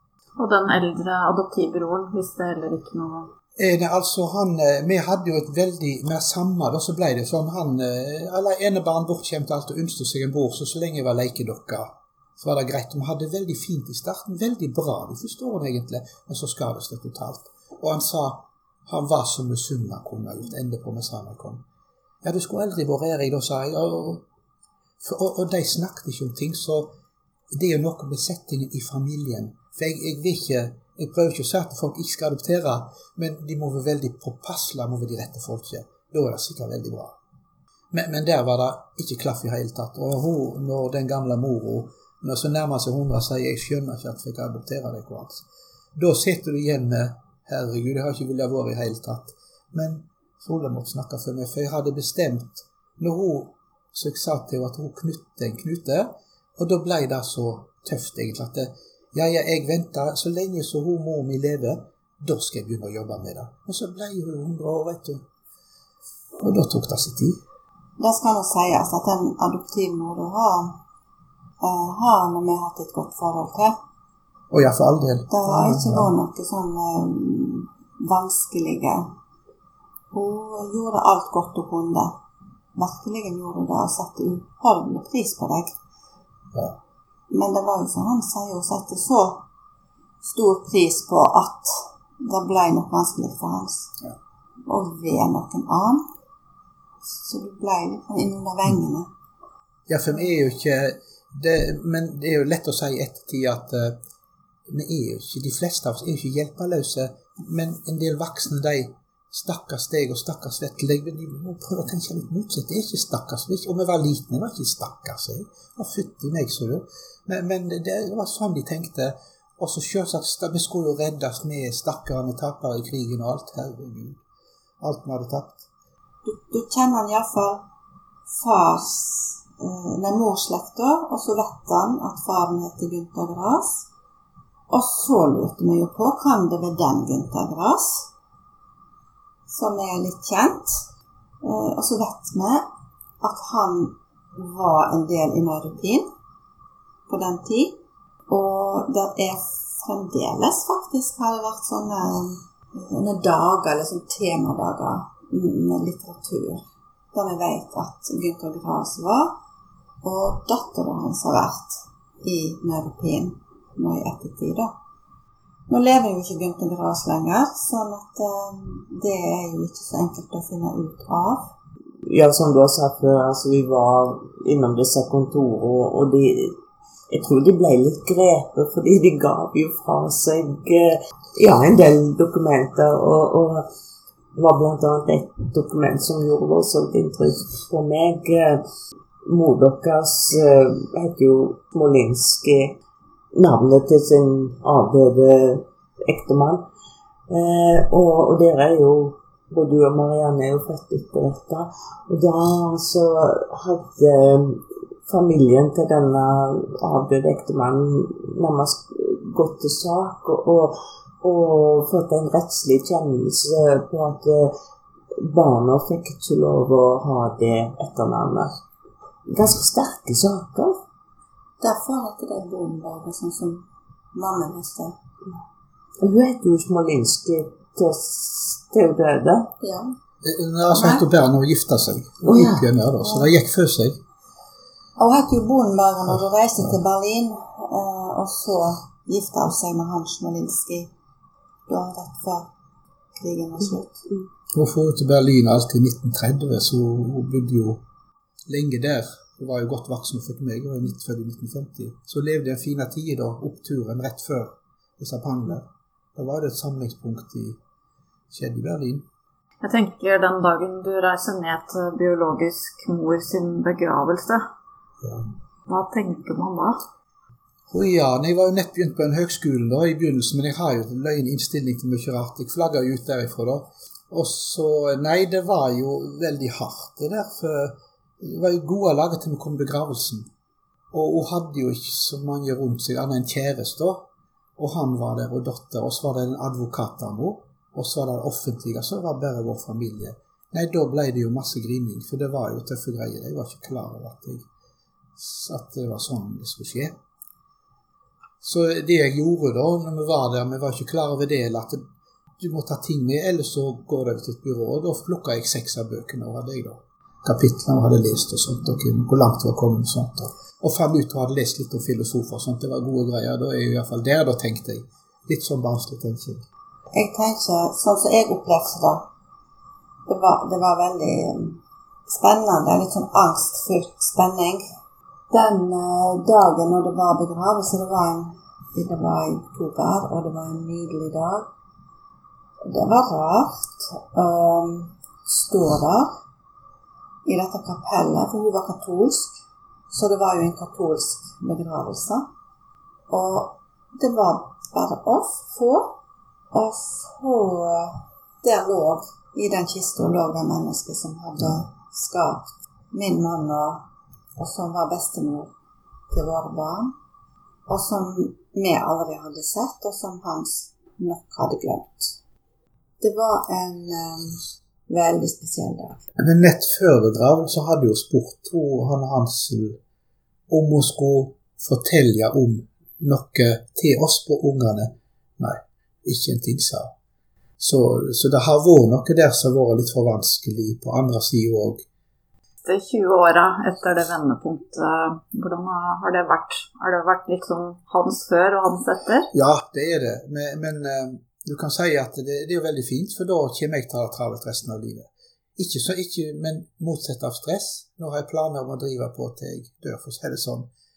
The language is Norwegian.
Og den eldre adoptivbroren visste heller ikke noe Eh, nei, altså han, eh, Vi hadde jo et veldig Med samme, da, så ble det sånn han eh, Alle enebarn bortskjemte alt og ønsket seg en bror, så så lenge jeg var lekedokke, så var det greit. Vi hadde det veldig fint i starten. Veldig bra de første årene, egentlig. Men så skades det totalt. Og han sa han var så misunnelig kunne ha gjort ende på mens han kom. Ja, du skulle aldri vært jeg da, sa jeg. Og, og, og de snakket ikke om ting, så det er jo noe med settingen i familien. For jeg, jeg vil ikke jeg prøver ikke å si at folk ikke skal adoptere, men de må være veldig påpasselige med de rette folka. Da er det sikkert veldig bra. Men, men, der var det ikke klaff i hele tatt. Og hun, når den gamle mora når så nærmer seg 100 sier 'jeg skjønner ikke at jeg kan adoptere deg', da sitter du igjen med 'herregud, jeg har ikke villet være i hele tatt'. Men Frode måtte snakke for meg, for jeg hadde bestemt når hun, Så jeg sa til henne at hun knytte en knute, og da ble det så tøft, egentlig, at det, ja, ja, jeg venter så lenge som hun mor mi lever. Da skal jeg begynne å jobbe med det. Men så ble hun 100 år, vet du. Og da tok det sin tid. Det skal nå sies at den adoptivmor du har, uh, har nå vi hatt et godt forhold til. Å ja, for all del. Det har ikke vært noe sånn um, vanskelige Hun gjorde alt godt hun kunne. Virkelig gjorde hun det og satte uhorvelig pris på deg. Ja. Men det var jo som han sier, hun satte så stor pris på at det ble noe vanskelig for hans. Ja. Og ved noen annen. Så du ble liksom innunder vengene. Ja, for vi er jo ikke det, Men det er jo lett å si i ettertid at uh, vi er jo ikke, de fleste av oss er jo ikke hjelpeløse. Men en del voksne, de Stakkars deg og stakkars Vetle. De må prøve å tenke litt motsatt. Det er ikke stakkars. Om vi var liten, jeg var ikke stakkars. Jeg var født i meg, så du. Men, men det, det, var sånn de tenkte. Og så selvsagt, vi skulle jo reddes med stakkarene tapere i krigen og alt. Herregud. Alt vi hadde tapt. Du, du kjenner iallfall fars eh, Nei, morsslekta, og så vet han at faren heter Gunther Grass. Og så lurte vi jo på kan det være den Gunther Grass som er litt kjent. Eh, og så vet vi at han var en del i Neuropin på den tid. Og det er fremdeles faktisk har det vært sånne, sånne dager, eller sånne temadager med litteratur. Der vi vet at Gunther Grass var, og dattera hans har vært i Neuropin nå i ettertid. da. Nå lever jo ikke Gunther Grass lenger, sånn at uh, det er jo ikke så enkelt å finne ut av. Ja, som du har sagt før, altså vi var innom disse kontorene, og de jeg tror de ble litt grepet, fordi de gav jo fra seg eh, ja, en del dokumenter. Og, og det var bl.a. et dokument som gjorde voldsomt inntrykk på meg. Mor deres heter jo Smolinski. Navnet til sin avdøde ektemann. Eh, og, og dere er jo både du og Marianne er jo født etter dette. Og da så hadde familien til denne avdøde ektemannen nærmest gått til sak og, og, og fått en rettslig kjennelse på at eh, barna fikk ikke lov å ha det etternavnet. Ganske sterke saker. Derfor heter det Bomberger, sånn som mammaen heter. Hun heter jo Smolinski til, til hun døde. Ja. Hun har sagt opp her når hun gifta seg. Oh, ja. Så det gikk før seg. Og hun het jo Bonberger når hun reiste til Berlin, eh, og så gifta hun seg med Hans Smolinski da rett før krigen var slutt. Hun dro til Berlin alltid i 1930, så hun bodde jo lenge der. Hun var jo godt voksen og fikk meg, jeg var jo født i 1950. Så levde jeg en fin tid da, oppturen rett før disse pangene. Da var det et samlingspunkt i skjedde i Berlin. Jeg tenker den dagen du reiser ned til biologisk mor sin begravelse, Ja. hva tenker man da? Oh ja, Jeg var jo nett begynt på en høgskole da, i begynnelsen, men jeg har jo løgn innstilling til mye rart. Jeg flagga ut derifra da. Og så Nei, det var jo veldig hardt, det der. For var jo gode laget til vi kom i begravelsen. Og hun hadde jo ikke så mange rundt seg, annet enn kjæreste. Og han var der, og datter. Og så var det en advokatdame. Og så var det det offentlige, så var det bare vår familie. Nei, da ble det jo masse grining, for det var jo tøffe greier. Jeg var ikke klar over at, jeg, at det var sånn det skulle skje. Så det jeg gjorde da, når vi var der, vi var ikke klar over det, eller at du må ta ting med, ellers så går det til et byrå. og Da plukka jeg seks av bøkene og hadde jeg da kapitlene og hadde lest og sånt, og hvor langt det var kommet og sånt. Og fant ut hun hadde lest litt om filosofer og sånt. Det var gode greier. Da er jeg i hvert fall der, da tenkte jeg. Litt sånn barnslig tenking. Jeg tenker sånn som jeg opplevde det. Det var, det var veldig um, spennende. Litt sånn angstfylt spenning. Den uh, dagen når det var begravelse, det var, en, det var i oktober, og det var en nydelig dag. Det var rart å stå der i dette kapellet, for hun var katolsk. Så det var jo en katolsk begravelse. Og det var bare oss få. Og så Der lå i den kista lå det mennesket som hadde skapt min mann, og, og som var bestemor til våre barn. Og som vi aldri hadde sett, og som Hans nok hadde glemt. Det var en um, veldig spesiell dag. Men nett før begravelsen hadde jo spurt han Hansel om hun skulle fortelle om noe til oss på ungene. Nei, ikke en ting, sa hun. Så, så, det har vært noe der som har vært litt for vanskelig på andre sida òg. De 20 åra etter det vendepunktet, hvordan har det vært? Har det vært liksom hans før og hans etter? Ja, det er det. Men, men eh, du kan si at det, det, er jo veldig fint, for da kommer jeg til å ha travelt resten av livet. Ikke så, ikke, men motsatt av stress. Nå har jeg planer om å drive på til jeg dør, for å si det sånn.